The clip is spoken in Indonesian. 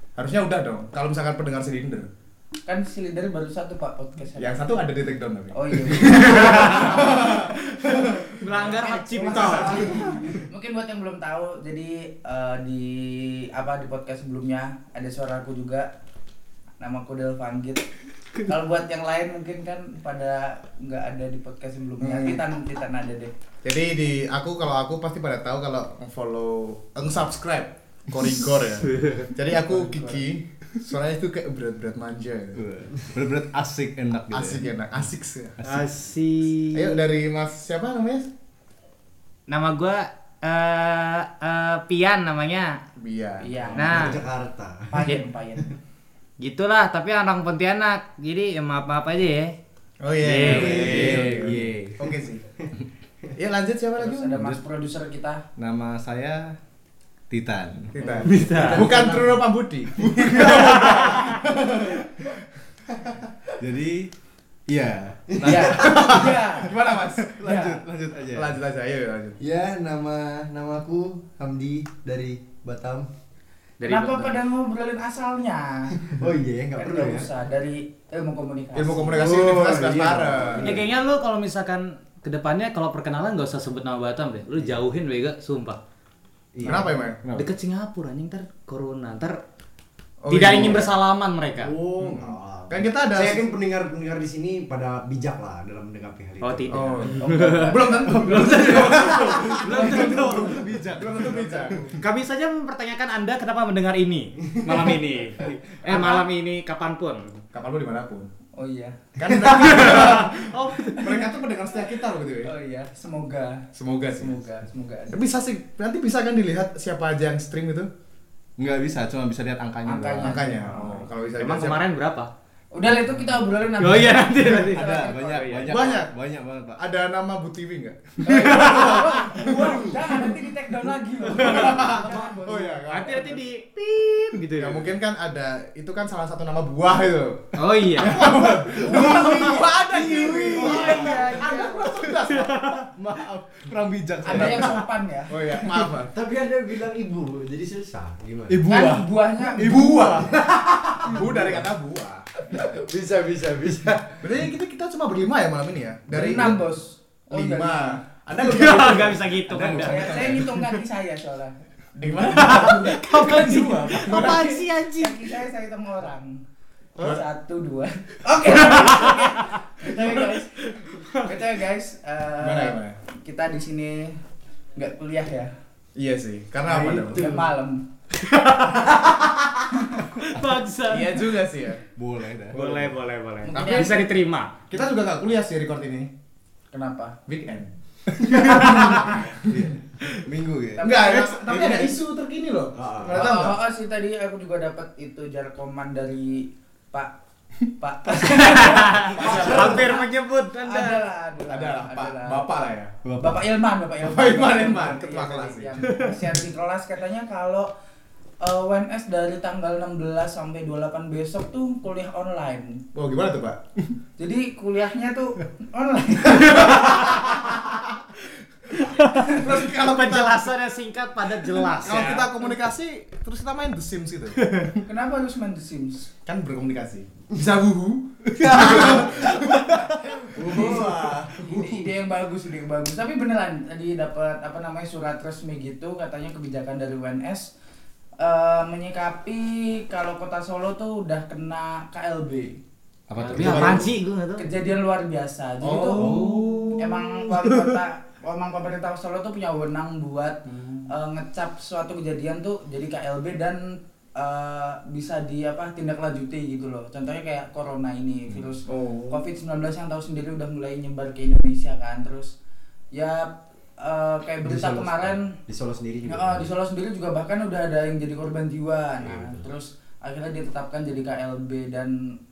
Harusnya udah dong. Kalau misalkan pendengar silinder. Kan silinder baru satu pak podcast Yang satu ada di take down tapi. oh iya Melanggar hak cipta. mungkin buat yang belum tahu jadi eh, di apa di podcast sebelumnya ada suaraku juga namaku Del Vanggit kalau buat yang lain mungkin kan pada nggak ada di podcast sebelumnya Hmm. Titan Titan ada deh Jadi di aku kalau aku pasti pada tahu kalau follow, subscribe Korigor ya. Jadi aku Kiki, suaranya itu kayak berat-berat manja ya. Bener-bener asik enak gitu. Asik enak, asik sih. Asik. Ayo dari Mas siapa namanya? Nama gua eh eh, Pian namanya. Bian. iya Nah. Jakarta. Payen Payen Gitulah, tapi orang Pontianak. Jadi ya maaf-maaf aja ya. Oh iya. Yeay. iya, iya, iya. Yeay. Oke sih. Ya lanjut siapa lagi? ada mas produser kita Nama saya Titan. Kita. Bisa. Bukan Truno Pambudi. Jadi iya. iya iya Gimana Mas? Lanjut, lanjut aja. Lanjut aja, ayo lanjut. Ya, nama namaku Hamdi dari Batam. Dari kenapa pada ngobrolin asalnya Oh iya, nggak kan perlu nggak ya. usah dari ilmu komunikasi Ilmu komunikasi Oh, Universitas iya. Ya kayaknya lu kalau misalkan ke depannya kalau perkenalan gak usah sebut nama Batam deh. Lu jauhin Vega, sumpah. Iya. Kenapa emang? Kenapa? Deket Singapura anjing ntar corona, ntar Oh, tidak iya. ingin bersalaman mereka. Oh, lah. Kan kita ada- Saya yakin pendengar-pendengar di sini pada bijak lah dalam menanggapi hal itu. Oh, tidak. Oh, belum tentu. Belum tentu. Belum tentu. bijak. Belum tentu bijak. Kami saja mempertanyakan Anda kenapa mendengar ini malam ini. Eh malam ini kapan pun. Kapal lu di mana pun. Oh iya Kan mereka, Oh, mereka tuh pendengar setia kita loh gitu ya. oh iya semoga Semoga sih. semoga semoga ada. Bisa sih, nanti bisa kan dilihat siapa aja yang stream itu? Enggak bisa, cuma bisa lihat angkanya. Angkanya. Angkanya. Oh, kalau bisa emang dilihat siapa- kemarin berapa? Udah lah, itu kita obrolin nanti Oh iya nanti nanti. Ada banyak, Oh, iya. banyak, Banyak? banyak banget, Pak. ada nama Bu Tiwi enggak? Jangan nanti di take down lagi loh Oh iya, Nanti nanti di pip gitu Ya mungkin kan ada itu kan salah satu nama buah itu. Oh iya. Buah ada kiwi. iya, iya. Anda kurang cerdas. Pak. Maaf, kurang bijak ada saya. yang sopan ya Oh iya, maaf. Tapi ada bilang ibu, jadi susah. Gimana? Ibu kan buah. buahnya Ibu buah. Ibu dari kata buah. Bisa, bisa, bisa. Berarti kita kita cuma berlima ya malam ini ya? dari enam bos. Oh, lima. Anda Enggak bisa gitu. kan. Saya, saya ngitung kaki saya soalnya. Di mana? Kapan sih? Apaan sih anjing? kaki saya saya hitung orang. Satu dua. Oke. Betul guys. Betul guys. Eh, kita di sini nggak kuliah ya? Iya sih. Karena apa malam Bangsa. Iya juga sih ya. Boleh dah. Boleh, boleh, boleh. Mungkin Tapi yang- bisa diterima. Kita juga nggak kuliah sih record ini. kenapa Weekend. Minggu ya. Tapi Enggak, ada- tapi ada isu terkini loh. Nggak tahu nggak? Oh, oh, sih tadi aku juga dapat itu jarkoman dari Pak Pak Hampir menyebut Anda. adalah Ada lah, Pak. Bapak lah ya. Bapak Ilman, Bapak Ilman. Bapak Ilman, Ilman, ketua Iya, kelas, Yang share di kelas katanya kalau eh, WNS dari tanggal 16 sampai 28 besok tuh kuliah online. Oh, gimana tuh, Pak? Jadi kuliahnya tuh online. Terus kalau Penjelasannya singkat padat jelas kalau ya. kita komunikasi terus kita main The Sims gitu. Kenapa harus main The Sims? Kan berkomunikasi. Bisa wuhu. Ide, ide yang bagus, ide yang bagus. Tapi beneran tadi dapat apa namanya surat resmi gitu katanya kebijakan dari WNS eh, menyikapi kalau kota Solo tuh udah kena KLB. Apa tuh? Tapi apaan sih? Gue nggak tahu. Kejadian luar biasa. Jadi Oh. tuh emang wali kota emang pemerintah Solo tuh punya wewenang buat eh, ngecap suatu kejadian tuh jadi KLB dan eh, bisa di apa tindak lanjuti gitu loh. Contohnya kayak corona ini virus Oh. COVID-19 yang tahu sendiri udah mulai nyebar ke Indonesia kan. Terus ya eh, kayak Di berita Solo- kemarin Di Solo sendiri juga. Oh, di Solo sendiri juga bahkan udah ada yang jadi korban jiwa. Nah, betul. terus akhirnya ditetapkan jadi KLB dan